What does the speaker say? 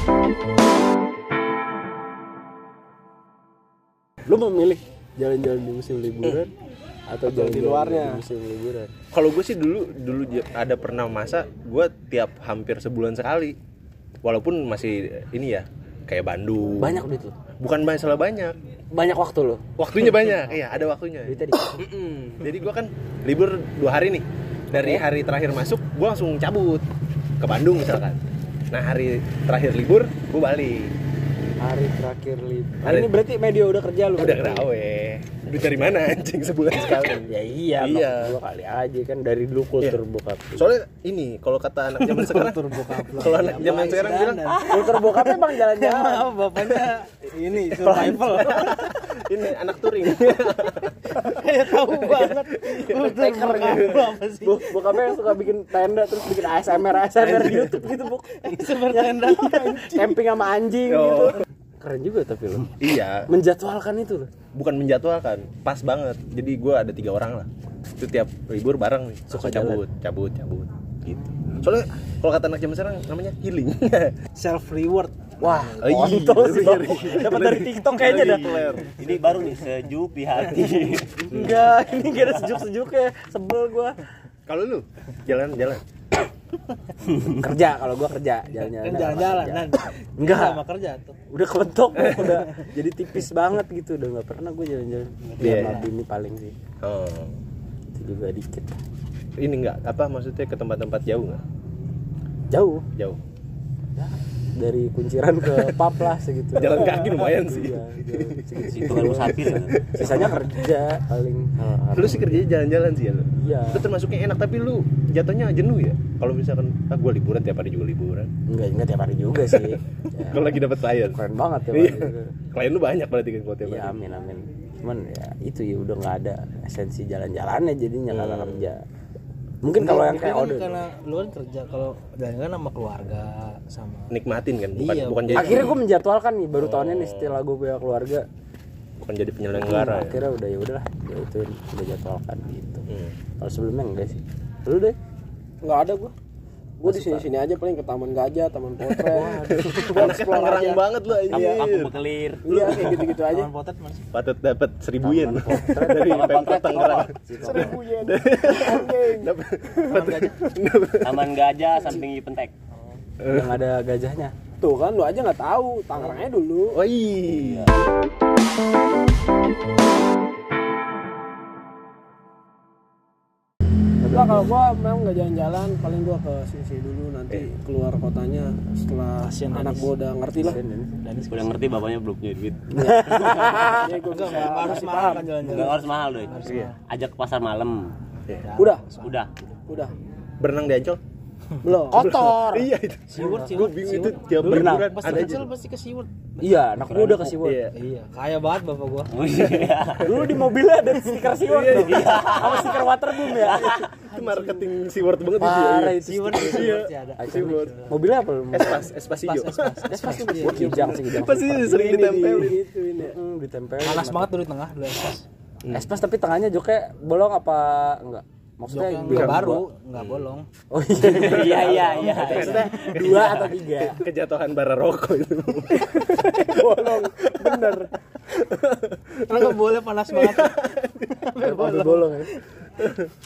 Lu memilih jalan-jalan di musim liburan atau jalan di luarnya? di musim liburan? Kalau gue sih dulu dulu ada pernah masa gue tiap hampir sebulan sekali. Walaupun masih ini ya kayak Bandung. Banyak duit lu. Bukan masalah banyak. Banyak waktu lu. Waktunya banyak. Iya, ada waktunya. Duitnya. Jadi gue kan libur dua hari nih. Dari hari terakhir masuk, gue langsung cabut ke Bandung misalkan. Nah hari terakhir libur, gue balik. Hari terakhir libur. Hari- Ini berarti media udah kerja lu. Udah berarti? Duit dari mana anjing sebulan sekali? Ya iya, Iya. iya. dua kali aja kan dari dulu kultur bokap. Soalnya ini kalau kata anak zaman sekarang, kalau anak zaman sekarang bilang kultur bokap emang jalan-jalan. Maaf bapaknya ini survival. ini anak touring. Kayak tahu banget. Kultur bokap apa sih? Bokapnya yang suka bikin tenda terus bikin ASMR ASMR di YouTube gitu, Bu. Seperti tenda. Camping sama anjing gitu. Keren juga tapi lo. iya, Menjadwalkan itu loh. bukan menjadwalkan, pas banget. Jadi gue ada tiga orang lah. Itu tiap libur bareng nih, Suka cabut, cabut, cabut, gitu. Soalnya kalau kata anak zaman sekarang namanya healing. Self reward. Wah, Oh, iya. kontol sih, Dapat dari TikTok kayaknya dah. Clear. Ini baru nih, sejuk di hati. Enggak, ini gak ada sejuk-sejuknya. Sebel gua. Kalau lu jalan-jalan, Kerja kalau gua kerja, jalan-jalan. Kan jalan-jalan Kerja. kan. Enggak. Sama kerja tuh. Udah kebentuk, udah jadi tipis banget gitu. Udah nggak pernah gua jalan-jalan. Iya. Sama bini paling sih. oh, Itu juga dikit. ini enggak apa maksudnya ke tempat-tempat jauh nggak? Jauh. Jauh. Ya, dari kunciran ke pub lah segitu. Jalan kaki lumayan sih. Iya. Situ kan musafir. ya. Sisanya kerja paling. Lu sih kerjanya jalan-jalan sih ya lu. Iya. Lu termasuknya enak tapi lu jatuhnya jenuh ya. Kalau misalkan ah gua liburan tiap hari juga liburan. Enggak, enggak tiap hari juga sih. Ya, Kalau lagi dapat klien. keren banget tiap Iya. Klien lu banyak berarti kan kalau tiap Iya, hari. amin amin. Cuman ya itu ya udah nggak ada esensi jalan-jalannya jadinya Hmm. kerja. Mungkin kalau yang kayak kan Ode karena lu kan kerja kalau jalan-jalan sama keluarga sama nikmatin kan bukan Iya. bukan jadi akhirnya gue menjadwalkan nih baru tahun ini setelah gue punya keluarga. Bukan jadi penyelenggara ya. akhirnya udah ya udahlah ya itu udah jadwalkan gitu. Hmm. kalau sebelumnya enggak sih. Lu deh. Nggak ada gua gua di sini sini aja paling ke taman gajah taman potret Anaknya Tangerang banget lo kampung anjir. kampung bekelir iya kayak gitu gitu aja. Taman potret mana? Patut dapat seribu yen. Dari Pemkot Tangerang. seribu yen. Taman gajah. Samping Ipentek yang ada gajahnya. Tuh kan lu aja nggak tahu. Tangerangnya dulu. Oh iya. Enggak kalau gua memang nggak jalan-jalan paling gua ke sini dulu nanti keluar kotanya setelah Kasian anak Danis. gua udah ngerti lah. Danis. Udah ngerti bapaknya belum punya duit. Ya gua bisa harus mahal kan jalan-jalan. Enggak harus mahal doi. Ajak ke pasar malam. Udah? Udah. Udah. Berenang di Ancol? Belum kotor Iya itu. Siwurt, Gue siwurt, bingung itu tiap Berenang. Pas ada kecil pasti ke Siwurt. iya anak gue udah ke Siwon Iya. Iya, kaya banget bapak gua. oh iya dulu di mobilnya ada stiker Siwon tuh sama stiker Waterboom ya Itu marketing SeaWorld banget itu parah iya. itu ada. SeaWorld. mobilnya apa Espas, Espas hijau. Espas tuh dia. kijang sih kijang Pasti sering ditempel. gitu ini ditempel Panas banget di tengah dulu espas. Espas tapi tengahnya joknya bolong apa enggak maksudnya yang baru, nggak bolong. oh iya iya iya iya Maksudnya dua atau tiga Kejatuhan bara rokok itu. bolong bener Karena nggak boleh panas banget. Sampai bolong ya Enggak.